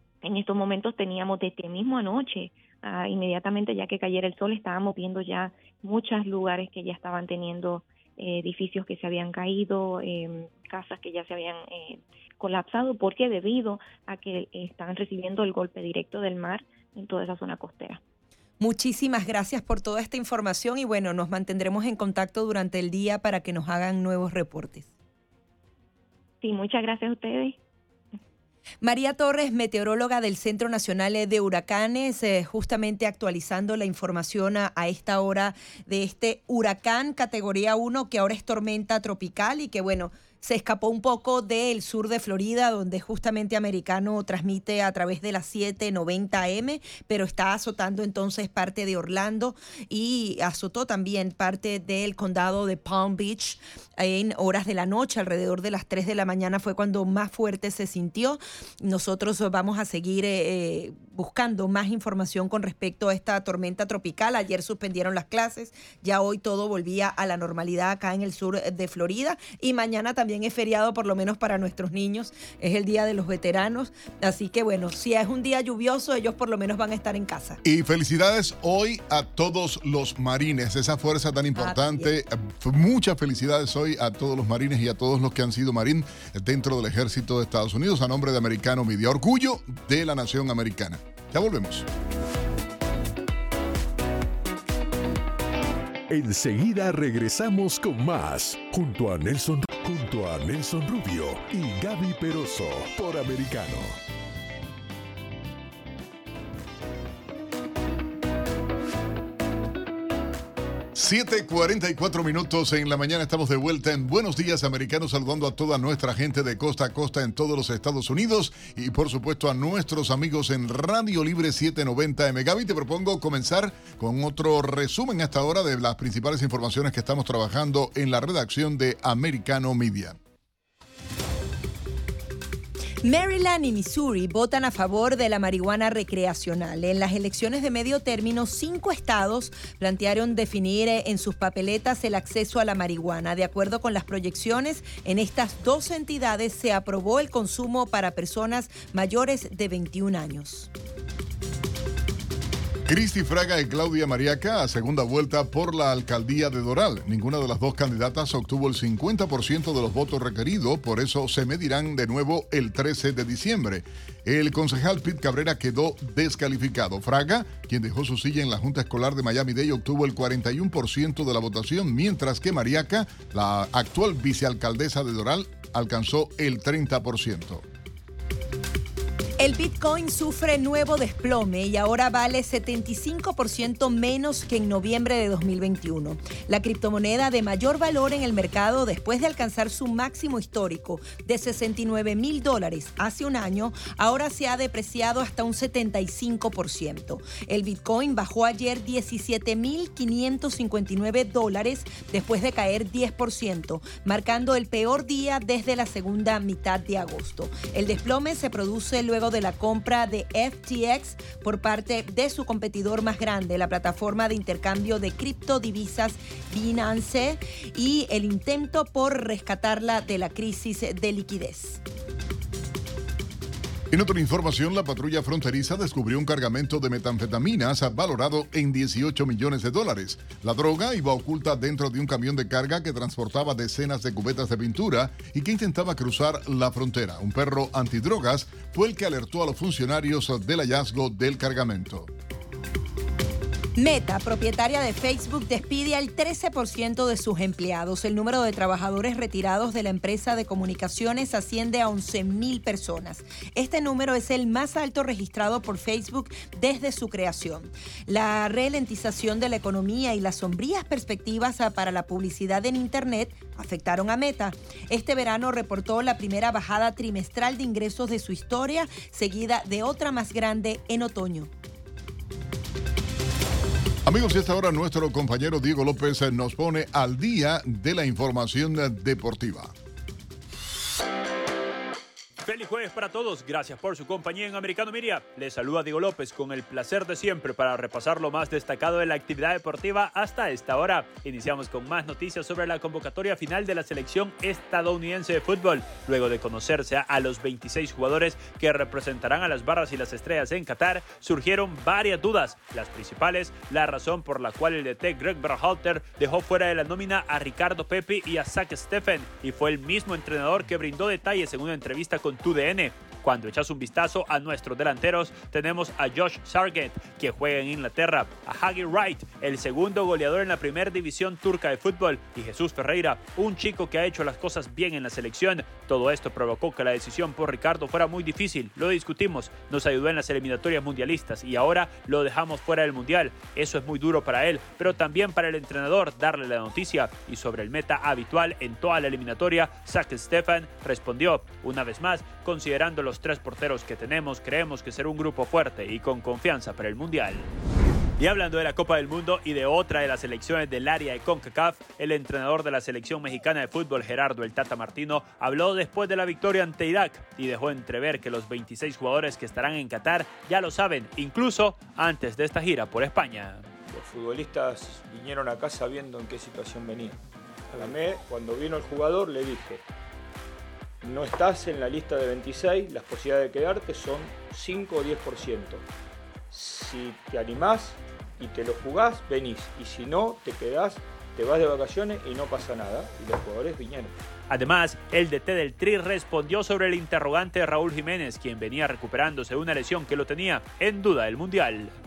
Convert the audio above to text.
en estos momentos teníamos desde mismo anoche inmediatamente ya que cayera el sol estábamos viendo ya muchos lugares que ya estaban teniendo eh, edificios que se habían caído, eh, casas que ya se habían eh, colapsado, porque debido a que están recibiendo el golpe directo del mar en toda esa zona costera. Muchísimas gracias por toda esta información y bueno, nos mantendremos en contacto durante el día para que nos hagan nuevos reportes. Sí, muchas gracias a ustedes. María Torres, meteoróloga del Centro Nacional de Huracanes, eh, justamente actualizando la información a, esta hora de este huracán categoría 1 que ahora es tormenta tropical y que bueno, se escapó un poco del sur de Florida, donde justamente Americano transmite a través de las 7:90 M, pero está azotando entonces parte de Orlando y azotó también parte del condado de Palm Beach en horas de la noche, alrededor de las 3 de la mañana fue cuando más fuerte se sintió. Nosotros vamos a seguir eh, buscando más información con respecto a esta tormenta tropical. Ayer suspendieron las clases, ya hoy todo volvía a la normalidad acá en el sur de Florida y mañana también es feriado por lo menos para nuestros niños, es el Día de los Veteranos, así que bueno, si es un día lluvioso, ellos por lo menos van a estar en casa. Y felicidades hoy a todos los marines, esa fuerza tan importante. Muchas felicidades hoy a todos los marines y a todos los que han sido marín dentro del ejército de Estados Unidos a nombre de Americano Media, orgullo de la nación americana. Ya volvemos. Enseguida regresamos con más, junto a Nelson, junto a Nelson Rubio y Gaby Peroso por Americano. 7:44 minutos en la mañana estamos de vuelta en Buenos Días Americanos saludando a toda nuestra gente de costa a costa en todos los Estados Unidos y por supuesto a nuestros amigos en Radio Libre 790 M. Gaby, te propongo comenzar con otro resumen hasta ahora de las principales informaciones que estamos trabajando en la redacción de Americano Media. Maryland y Missouri votan a favor de la marihuana recreacional. En las elecciones de medio término, cinco estados plantearon definir eh, en sus papeletas el acceso a la marihuana. De acuerdo con las proyecciones, en estas dos entidades se aprobó el consumo para personas mayores de 21 años. Cristi Fraga y Claudia Mariaca a segunda vuelta por la alcaldía de Doral. Ninguna de las dos candidatas obtuvo el 50% de los votos requeridos, por eso se medirán de nuevo el 13 de diciembre. El concejal Pete Cabrera quedó descalificado. Fraga, quien dejó su silla en la Junta Escolar de Miami-Dade, obtuvo el 41% de la votación, mientras que Mariaca, la actual vicealcaldesa de Doral, alcanzó el 30%. El Bitcoin sufre nuevo desplome y ahora vale 75% menos que en noviembre de 2021. La criptomoneda de mayor valor en el mercado después de alcanzar su máximo histórico de 69 mil dólares hace un año, ahora se ha depreciado hasta un 75%. El Bitcoin bajó ayer 17 mil 559 dólares después de caer 10%, marcando el peor día desde la segunda mitad de agosto. El desplome se produce luego de la compra de FTX por parte de su competidor más grande, la plataforma de intercambio de criptodivisas Binance, y el intento por rescatarla de la crisis de liquidez. En otra información, la patrulla fronteriza descubrió un cargamento de metanfetaminas valorado en 18 millones de dólares. La droga iba oculta dentro de un camión de carga que transportaba decenas de cubetas de pintura y que intentaba cruzar la frontera. Un perro antidrogas fue el que alertó a los funcionarios del hallazgo del cargamento. Meta, propietaria de Facebook, despide al 13% de sus empleados. El número de trabajadores retirados de la empresa de comunicaciones asciende a 11.000 personas. Este número es el más alto registrado por Facebook desde su creación. La ralentización de la economía y las sombrías perspectivas para la publicidad en Internet afectaron a Meta. Este verano reportó la primera bajada trimestral de ingresos de su historia, seguida de otra más grande en otoño. Amigos, y esta hora nuestro compañero Diego López nos pone al día de la información deportiva. Feliz jueves para todos, gracias por su compañía en Americano Media. Les saluda Diego López con el placer de siempre para repasar lo más destacado de la actividad deportiva hasta esta hora. Iniciamos con más noticias sobre la convocatoria final de la selección estadounidense de fútbol. Luego de conocerse a los 26 jugadores que representarán a las barras y las estrellas en Qatar, surgieron varias dudas. Las principales, la razón por la cual el DT Greg Berhalter dejó fuera de la nómina a Ricardo Pepe y a Zach Steffen y fue el mismo entrenador que brindó detalles en una entrevista con TUDN. Cuando echas un vistazo a nuestros delanteros, tenemos a Josh Sargent, que juega en Inglaterra, a Hagi Wright, el segundo goleador en la primera división turca de fútbol, y Jesús Ferreira, un chico que ha hecho las cosas bien en la selección. Todo esto provocó que la decisión por Ricardo fuera muy difícil. Lo discutimos, nos ayudó en las eliminatorias mundialistas y ahora lo dejamos fuera del mundial. Eso es muy duro para él, pero también para el entrenador darle la noticia. Y sobre el meta habitual en toda la eliminatoria, Zach Stefan respondió, una vez más, considerando los tres porteros que tenemos, creemos que será un grupo fuerte y con confianza para el mundial. Y hablando de la Copa del Mundo y de otra de las selecciones del área de CONCACAF, el entrenador de la selección mexicana de fútbol, Gerardo El Tata Martino, habló después de la victoria ante Irak y dejó entrever que los 26 jugadores que estarán en Qatar ya lo saben, incluso antes de esta gira por España. Los futbolistas vinieron acá sabiendo en qué situación venían. A cuando vino el jugador, le dije, no estás en la lista de 26, las posibilidades de quedarte son 5 o 10%. Si te animás, y te lo jugás, venís. Y si no, te quedás, te vas de vacaciones y no pasa nada. Y los jugadores vinieron. Además, el DT del Tri respondió sobre el interrogante de Raúl Jiménez, quien venía recuperándose de una lesión que lo tenía en duda del Mundial.